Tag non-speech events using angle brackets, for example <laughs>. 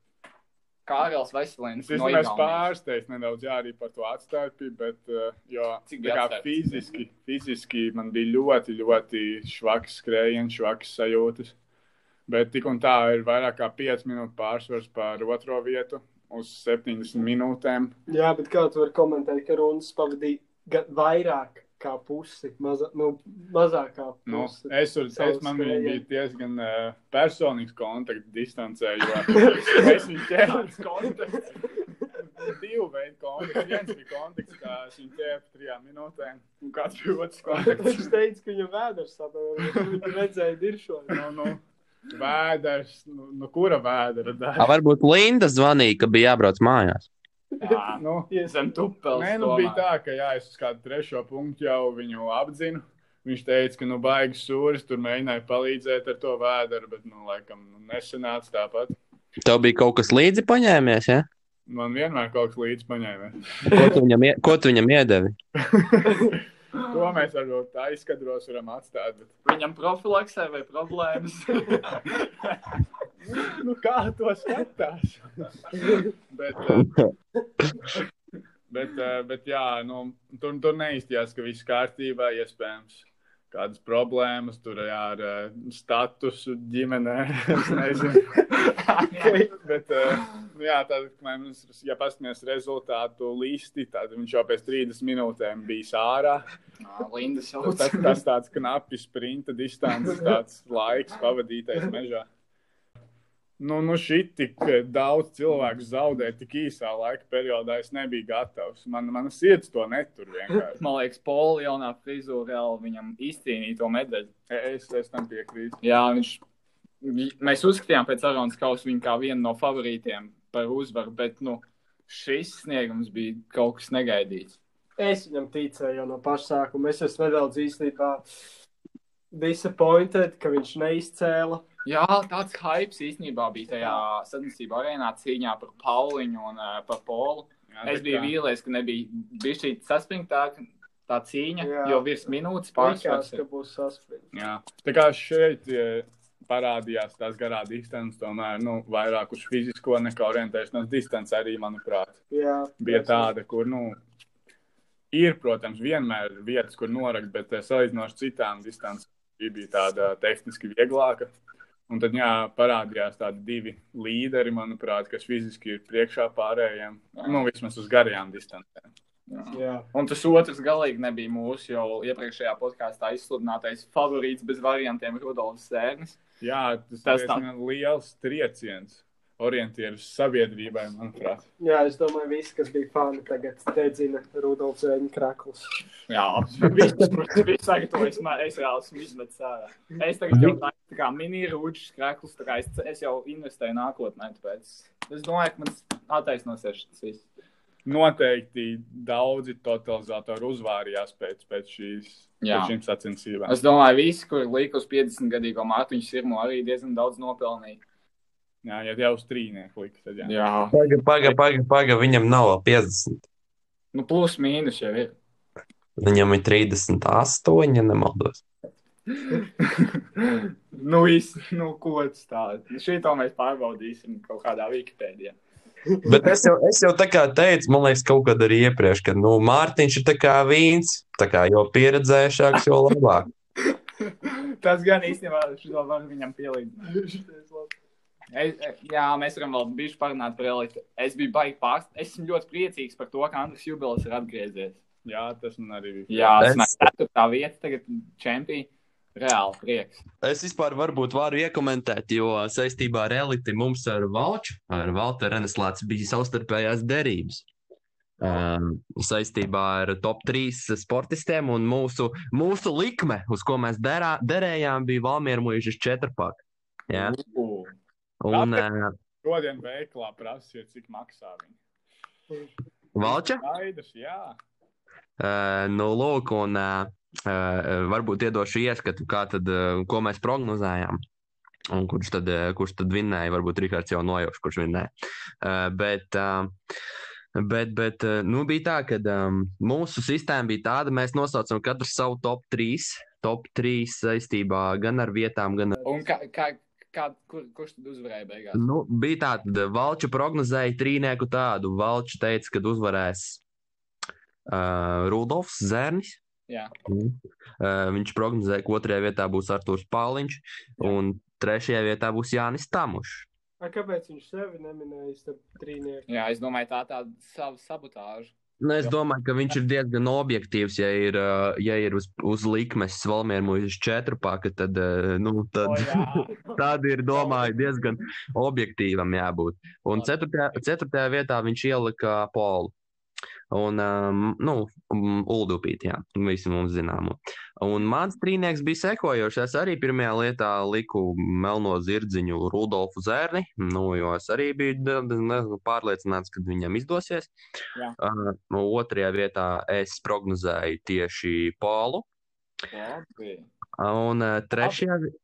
Kārlis Veselīns. Es no domāju, Igaunijas. pārsteigts nedaudz jā, arī par to atstarpību, bet uh, jo, tā kā fiziski, fiziski man bija ļoti, ļoti švaks skrējiens, švaks sajūtas. Bet tik un tā ir vairāk kā 5 minūtes pārsvars par otro vietu uz 70 minūtēm. Jā, bet kā tu vari komentēt, ka runas pavadīja vairāk kā pusi, maza, nu, mazāk kā Nu, pusi. es, uz, Savas es man skrējienu. bija diezgan uh, personīgs kontakts distancē, jo <laughs> es viņu ķēru. Divu veidu kontakts. Viens bija kontakts, kā es viņu ķēru trijām minūtēm, un kāds bija otrs <laughs> kontakts. Viņš teica, ka viņam vēders saprot, viņš redzēja diršo. Nu, nu, vēders, nu, nu kura vēdera A, varbūt Linda zvanīja, ka bija jābrauc mājās. Jā, <laughs> Nu, zem tupels. Nē, nu bija tā, ka jā, es uz kādu trešo punktu jau viņu apzinu. Viņš teica, ka nu baigi sūris, tur mēģināja palīdzēt ar to vēderu, bet, nu, laikam, nu, nesanāca tāpat. Tev bija kaut kas līdzi paņēmies, ja? Man vienmēr kaut kas līdzi paņēma. Ko tu viņam, ie- ko tu viņam iedevi? <laughs> To mēs varbūt tā izskatros varam atstāt. Bet... Viņam profilaksē vai problēmas? <laughs> Nu, kā to skatās? <laughs> bet, eh, bet, eh, bet, jā, nu, tur, tur neizstījās, ka viss kārtībā, iespējams. Kādas problēmas tur jā, ar eh, statusu ģimenē. <laughs> Es nezinu. <laughs> bet, eh, nu, jā, tad, mēs, ja paskatāmies rezultātu listi, tad viņš jau pēc 30 minūtēm bija ārā. Linda Tas, tas, tāds knapi sprinta distances, tāds laiks pavadītais mežā. Nu, nu šī tik daudz cilvēku zaudēt tik īsā laika periodā, es nebiju gatavs. Man, mana sirds to netur vienkārši. Man liekas, Pola jaunā frizūra reāli viņam izcīnīja to medaļu. Es, es tam piekrītu. Jā, viņš. vi- Mēs uzskatījām pēc Aronas kausa viņu kā vienu no favorītiem par uzvaru, bet nu, šis sniegums bija kaut kas negaidīts. Es viņam ticēju jau no paša sākuma. Es esmu nedaudz īstenībā disappointed, ka viņš neizcēla. Jā, tāds hype īstenībā bija tajā sadarbībā arēnā cīņā par Pauliņu un uh, par Polu. Jā, Es biju vīlies, ka nebija bijis šī saspringtāka tā cīņa, Jā. jo virs minūtes pārspērs. ka būs saspringts. Jā. Tā kā šeit parādījās tās garā distances, tomēr nu, vairāk uz fizisko nekā orientēšanās distance arī, manuprāt. Jā, bija tāda, kur, nu, ir, protams, vienmēr vietas, kur norakt, bet salīdzinoši citām distancēm bija tāda tehniski vieglāka. Un tad, jā, parādījās tādi divi līderi, manuprāt, kas fiziski ir priekšā pārējiem, nu, vismaz uz garajām distancēm. Jā. Un tas otrs galīgi nebija mūsu jau iepriekšējā podkāstā izsludinātais favorīts bez variantiem Rudolfs Sērnis. Jā, tas, Tas tas tā. ir liels trieciens orientieris sabiedrībai, manuprāt. Jā, es domāju, visi, kas bija fani, tagad dedzina Rudolfs Zēņa kraklus. Jā, <laughs> viss bija sagatavots. man- Es reāli esmu izmetis ārā. Es tagad jau tādu tā kā mini-rūģis krāklus, tā kā es, es jau investēju nākotnē, tāpēc es domāju, ka man attaisnosies šis viss. Noteikti daudzi totalizatori uzvārījās pēc, pēc šīs pēc sacensībām. Es domāju, visi, kuri lika uz 50 gadīgo Mārtiņu Sirmu, arī diezgan daudz nopelnīja. Jā, ja jau uz trīnieku likt, tad jā. Jā, Paga, paga, paga, paga. Viņam nav vēl 50. nu plus mīnus jau ir. Viņam ir 38, ja nemaldos. <laughs> nu, īsti, nu, ko tas tāds. Šī to mēs pārbaudīsim kaut kādā Wikipēdijā. Bet es jau, es jau tā kā teicu, man liekas, kaut kad arī iepriekš, ka nu, Mārtiņš ir tā kā vīns, tā kā jo pieredzējušāks, jo labāk. <laughs> Tas gan īstenībā šo var viņam pielīdzināt. Es, jā, mēs varam vēl bijuši parunāt par elitu. Es biju baigi pārst. Es esmu ļoti priecīgs par to, ka Andris Jubilis ir atgriezies. jā, tas man arī bija. Jā, tas Es- ir ceturtā vieta, tagad čempions. Reāli prieks. Es vispār varbūt varu iekomentēt, jo saistībā ar eliti mums ar Valču, ar Valteru Reneslācu bija savstarpējās derības. Um, saistībā ar top 3 sportistiem un mūsu, mūsu likme, uz ko mēs derā, derējām, bija Valmiera mūžas četrpak. Jā. Un uh, Šodien veiklā prasiet, cik maksā viņi. Valča? Skaidrs, jā. Uh, nu, lūk, un uh, varbūt iedošu ieskatu, kā tad, uh, ko mēs prognozējām. Un kurš tad, kurš tad vinnēja? Varbūt Rikārds jau nojauš, kurš vinnēja. Uh, bet, uh, bet, bet nu, bija tā, ka um, mūsu sistēma bija tāda, mēs nosaucam katru savu top 3. Top 3 saistībā gan ar vietām, gan ar. un kā, kā, kā, kur, kurš tad uzvarēja beigās? Nu, bija tāda, Valča prognozēja trīnieku tādu. Valča teica, ka uzvarēs uh, Rudolfs Zērnis. Jā, Uh, viņš prognozēja, ka otrajā vietā būs Arthurs Pāliņš, un trešajā vietā būs Jānis Tamušs. A, kāpēc viņš sevi neminēja starp trīnieku? jā, es domāju, tā tāda sava sabotāža. Nu, es domāju, ka viņš ir diezgan objektīvs. Ja ir, ja ir uz, uz likmes Valmieru mūžas četrpaka, tad, nu, tad, O, jā. <laughs> tad ir, domāju, diezgan objektīvam jābūt. Un ceturtajā, ceturtajā vietā viņš ielika Polu. Un, um, nu, um, Uldupīt, jā, visi mums zināmo. Un mans trīnieks bija sekojošs. Es arī pirmajā lietā liku melno zirdziņu Rudolfu Zērni, nu, jo es arī biju ne- pārliecināts, ka viņam izdosies. Jā. Uh, nu, otrajā vietā es prognozēju tieši Polu. Labi. Un uh, trešajā,